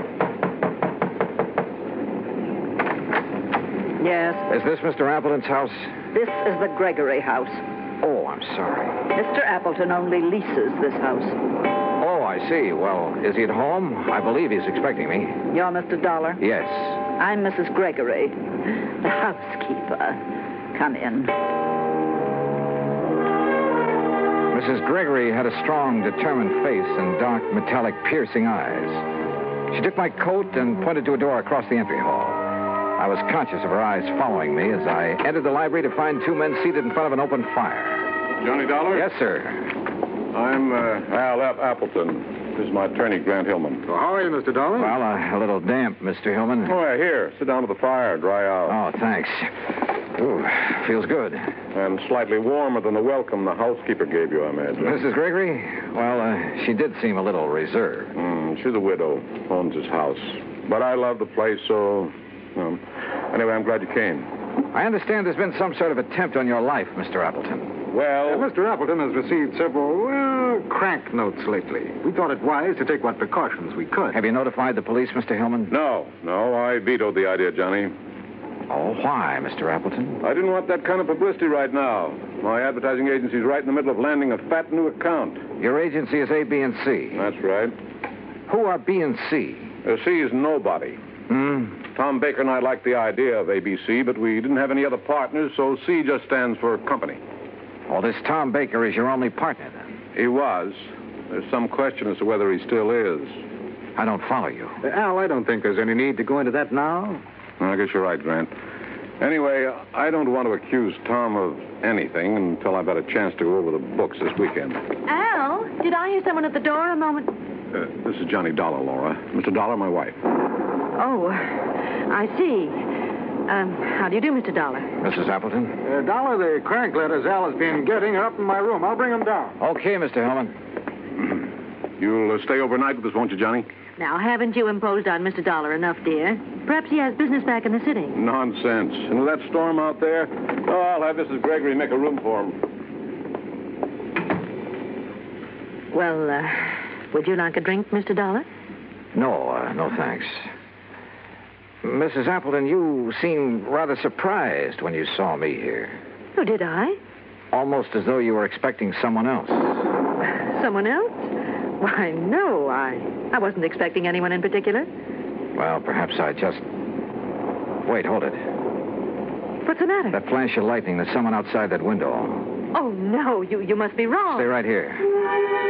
Yes, Is this Mr. Appleton's house? this is the Gregory house. Oh, I'm sorry. Mr. Appleton only leases this house. Oh, I see. Well, is he at home? I believe he's expecting me. You're Mr. Dollar? Yes. I'm Mrs. Gregory, the housekeeper. Come in. Mrs. Gregory had a strong, determined face and dark, metallic, piercing eyes. She took my coat and pointed to a door across the entry hall. I was conscious of her eyes following me as I entered the library to find two men seated in front of an open fire. Johnny Dollar? Yes, sir. I'm uh, Al F. Appleton. This is my attorney, Grant Hillman. Well, how are you, Mr. Dollar? Well, uh, a little damp, Mr. Hillman. Oh, yeah, here. Sit down to the fire, dry out. Oh, thanks. Ooh, feels good. And slightly warmer than the welcome the housekeeper gave you, I imagine. Mrs. Gregory? Well, uh, she did seem a little reserved. Mm, she's a widow, owns this house. But I love the place, so. Um, anyway, I'm glad you came. I understand there's been some sort of attempt on your life, Mr. Appleton. Well. Uh, Mr. Appleton has received several, well, crank notes lately. We thought it wise to take what precautions we could. Have you notified the police, Mr. Hillman? No, no, I vetoed the idea, Johnny. Oh, why, Mr. Appleton? I didn't want that kind of publicity right now. My advertising agency's right in the middle of landing a fat new account. Your agency is A, B, and C. That's right. Who are B and C? Uh, C is nobody. Hmm. Tom Baker and I liked the idea of ABC, but we didn't have any other partners, so C just stands for company. Well, this Tom Baker is your only partner, then. He was. There's some question as to whether he still is. I don't follow you. Uh, Al, I don't think there's any need to go into that now. I guess you're right, Grant. Anyway, uh, I don't want to accuse Tom of anything until I've had a chance to go over the books this weekend. Al, did I hear someone at the door a moment? Uh, this is Johnny Dollar, Laura. Mr. Dollar, my wife. Oh, I see. Um, how do you do, Mr. Dollar? Mrs. Appleton? Uh, Dollar, the crank letters Al has been getting are up in my room. I'll bring them down. Okay, Mr. Hellman. You'll uh, stay overnight with us, won't you, Johnny? Now, haven't you imposed on Mr. Dollar enough, dear? Perhaps he has business back in the city. Nonsense. And with that storm out there, oh, I'll have Mrs. Gregory make a room for him. Well, uh, would you like a drink, Mr. Dollar? No, uh, no thanks. Mrs. Appleton, you seemed rather surprised when you saw me here. Oh, did I? Almost as though you were expecting someone else. Someone else? Why, no, I, I wasn't expecting anyone in particular. Well, perhaps I just. Wait, hold it. What's the matter? That flash of lightning, there's someone outside that window. Oh, no, you, you must be wrong. Stay right here.